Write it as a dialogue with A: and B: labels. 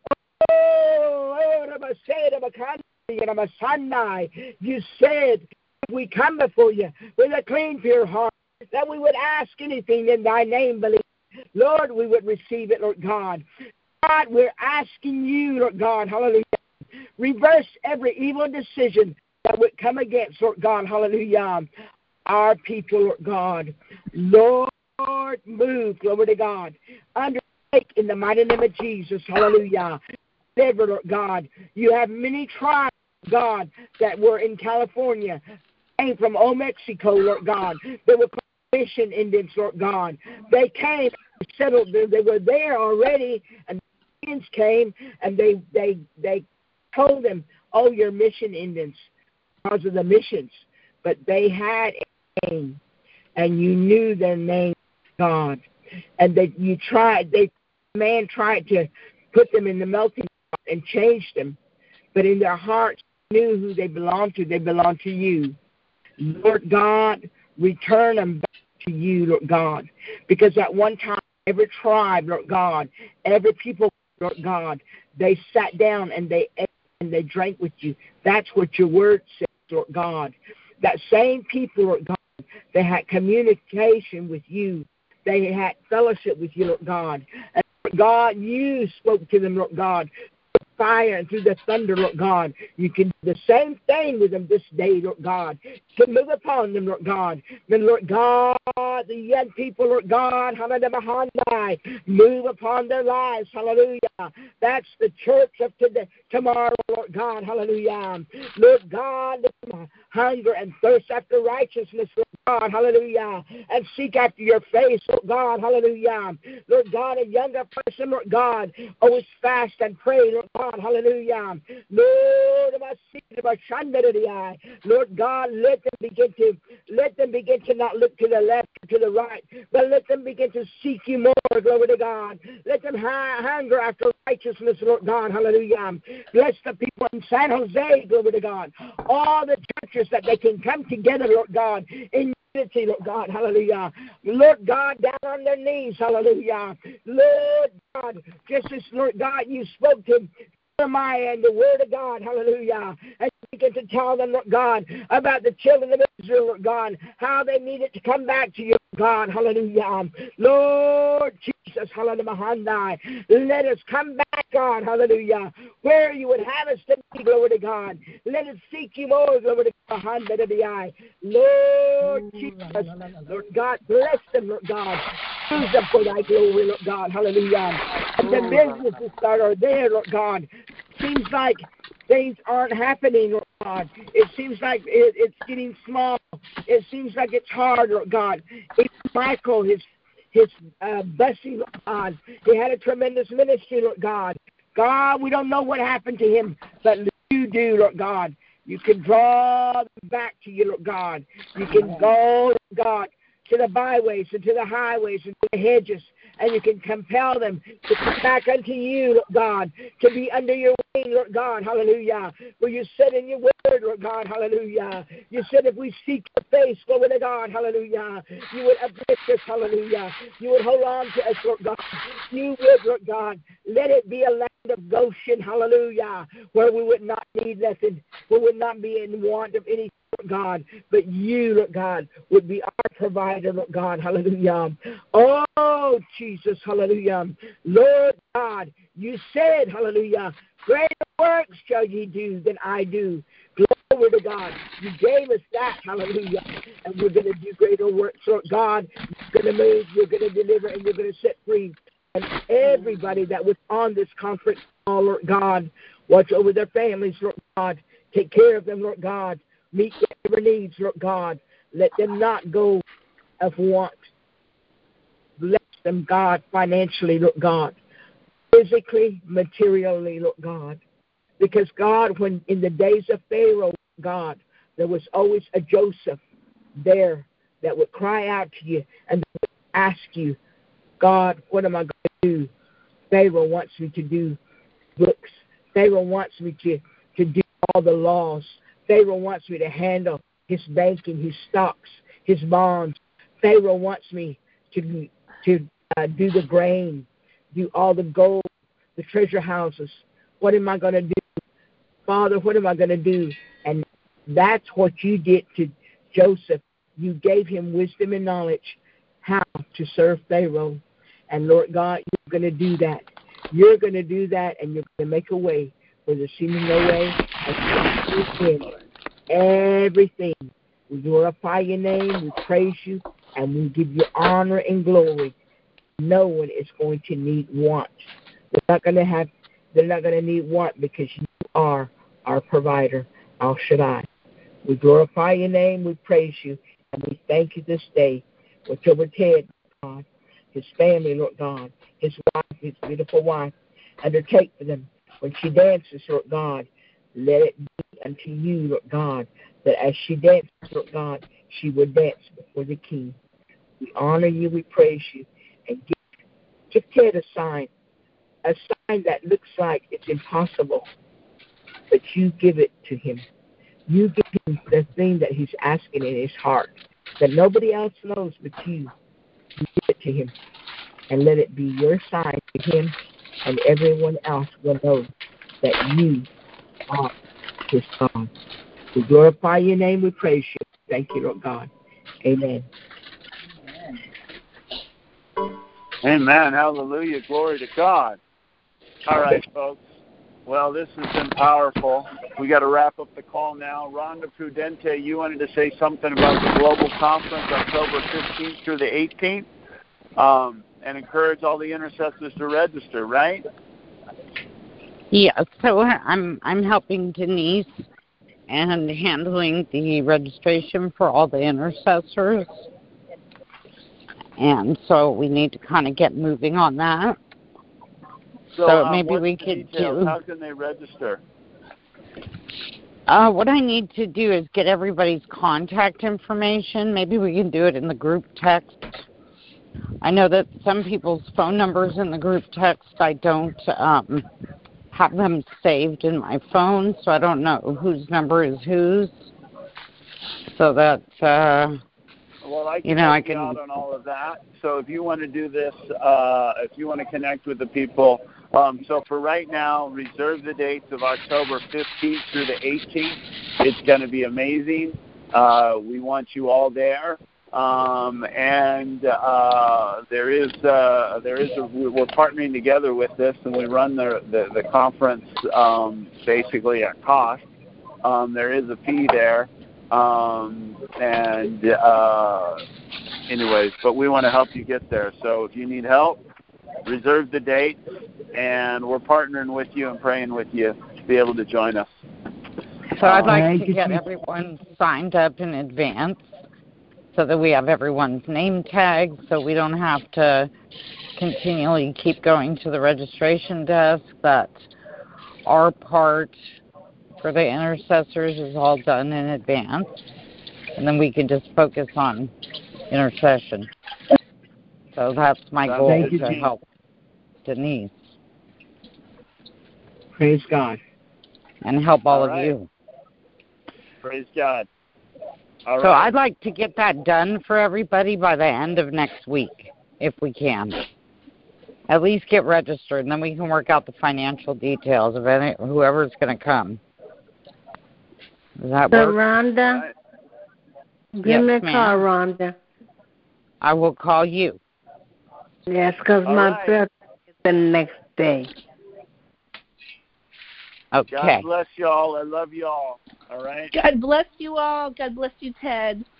A: Oh, you said we come before you with a clean, pure heart, that we would ask anything in thy name, believe. Lord, we would receive it, Lord God. God, we're asking you, Lord God, hallelujah, reverse every evil decision that would come against, Lord God, hallelujah, our people, God. Lord, move, glory to God. Undertake in the mighty name of Jesus, hallelujah. Deliver, God. You have many tribes, God, that were in California, came from Old Mexico, Lord God. They were mission Indians, Lord God. They came settled there. they were there already and the Indians came and they they they told them, Oh, you're mission Indians because of the missions. But they had name and you knew their name God. And that you tried they man tried to put them in the melting pot and change them. But in their hearts knew who they belonged to. They belonged to you. Lord God, return them back to you, Lord God. Because at one time, every tribe, Lord God, every people, Lord God, they sat down and they ate and they drank with you. That's what your word says, Lord God. That same people, Lord God, they had communication with you. They had fellowship with you, Lord God. And God, you spoke to them, Lord God, fire and through the thunder, Lord God. You can the same thing with them this day, Lord God. To move upon them, Lord God. Then, Lord God, the young people, Lord God, hallelujah, move upon their lives, hallelujah. That's the church of today, tomorrow, Lord God, hallelujah. Lord God, hunger and thirst after righteousness, Lord God, hallelujah, and seek after your face, Lord God, hallelujah. Lord God, a younger person, Lord God, always fast and pray, Lord God, hallelujah. Lord, Lord God, let them begin to let them begin to not look to the left to the right, but let them begin to seek you more, glory to God. Let them hunger after righteousness, Lord God, hallelujah. Bless the people in San Jose, glory to God. All the churches that they can come together, Lord God, in unity, Lord God, hallelujah. Lord God, down on their knees, hallelujah. Lord God, just as, Lord God, you spoke to Jeremiah and the Word of God, hallelujah. And begin to tell them, Lord God, about the children of Israel, Lord God, how they needed to come back to you, God, hallelujah. Lord Jesus, hallelujah. Let us come back, God, hallelujah, where you would have us to be, glory to God. Let us seek you more, glory to God, hallelujah. Lord Jesus, Lord God, bless them, Lord God. Use them for thy glory, Lord God, hallelujah. And the businesses that are there, Lord God, seems like things aren't happening, Lord God. It seems like it, it's getting small. It seems like it's hard, Lord God. Even Michael, his his uh, blessing, Lord God. He had a tremendous ministry, Lord God. God, we don't know what happened to him, but you do, Lord God. You can draw them back to you, Lord God. You can go, Lord God, to the byways and to the highways and to the hedges and you can compel them to come back unto you, Lord God, to be under your wing, Lord God, hallelujah. Where you said in your word, Lord God, hallelujah. You said if we seek your face, glory to God, hallelujah, you would uplift us, hallelujah. You would hold on to us, Lord God. You would, Lord God, let it be a of Goshen, hallelujah, where we would not need nothing, we would not be in want of Lord God, but you, Lord God, would be our provider, Lord God. Hallelujah. Oh, Jesus, hallelujah. Lord God, you said, hallelujah, greater works shall ye do than I do. Glory to God. You gave us that, hallelujah. And we're going to do greater works, Lord God. You're going to move, you're going to deliver, and you're going to set free. And everybody that was on this conference call, Lord God, watch over their families, Lord God. Take care of them, Lord God. Meet their needs, Lord God. Let them not go of want. Bless them, God, financially, Lord God. Physically, materially, Lord God. Because, God, when in the days of Pharaoh, God, there was always a Joseph there that would cry out to you and ask you, God, what am I going to do? Pharaoh wants me to do books. Pharaoh wants me to, to do all the laws. Pharaoh wants me to handle his banking, his stocks, his bonds. Pharaoh wants me to to uh, do the grain, do all the gold, the treasure houses. What am I going to do, Father? What am I going to do? And that's what you did to Joseph. You gave him wisdom and knowledge how to serve Pharaoh. And Lord God, you're going to do that. You're going to do that, and you're going to make a way where there seems no way. Everything. We glorify your name, we praise you, and we give you honor and glory. No one is going to need want. They're not going to have. They're not going to need want because you are our provider, El Shaddai. We glorify your name, we praise you, and we thank you this day. Watch over Ted, God, his family, Lord God, his wife, his beautiful wife. Undertake for them when she dances, Lord God. Let it be unto you, Lord God, that as she dances, Lord God, she will dance before the King. We honor you, we praise you, and give, give Ted a sign, a sign that looks like it's impossible, but you give it to him. You give him the thing that he's asking in his heart that nobody else knows but you. It to him, and let it be your sign to him, and everyone else will know that you are his son. We glorify your name. We praise you. Thank you, Lord God. Amen.
B: Amen. Hallelujah. Glory to God. All right, folks. Well, this has been powerful. We got to wrap up the call now. Rhonda Prudente, you wanted to say something about the global conference October 15th through the 18th, um, and encourage all the intercessors to register, right?
C: Yeah. So I'm I'm helping Denise and handling the registration for all the intercessors. And so we need to kind of get moving on that.
B: So,
C: So
B: um,
C: maybe we could
B: details?
C: do-
B: How can they register?
C: Uh, what I need to do is get everybody's contact information. Maybe we can do it in the group text. I know that some people's phone numbers in the group text, I don't um, have them saved in my phone, so I don't know whose number is whose. So that, uh,
B: Well, I can
C: You know, I can-
B: out on all of that. So if you want to do this, uh, if you want to connect with the people, um, so for right now, reserve the dates of October 15th through the 18th. It's going to be amazing. Uh, we want you all there. Um, and uh, there is uh, there is a, we're partnering together with this, and we run the the, the conference um, basically at cost. Um, there is a fee there, um, and uh, anyways, but we want to help you get there. So if you need help, reserve the date, and we're partnering with you and praying with you to be able to join us.
C: so I'd like
B: Thank
C: to get everyone signed up in advance so that we have everyone's name tags so we don't have to continually keep going to the registration desk. That our part for the intercessors is all done in advance. And then we can just focus on intercession. So that's my
B: Sounds
C: goal
B: good
C: to
B: me.
C: help Denise
A: Praise God.
C: and help all,
B: All
C: of you.
B: Praise God. All
C: so. I'd like to get that done for everybody by the end of next week, if we can. At least get registered, and then we can work out the financial details of any whoever's going to come. Does that
D: So,
C: work?
D: Rhonda, Give
C: Yes,
D: me a
C: ma'am.
D: call, Rhonda.
C: I will call you.
D: Yes, because
B: All
D: my
B: right.
D: birthday is the next day.
C: Okay.
B: God bless y'all. I love y'all. All right.
E: God bless you all. God bless you, Ted.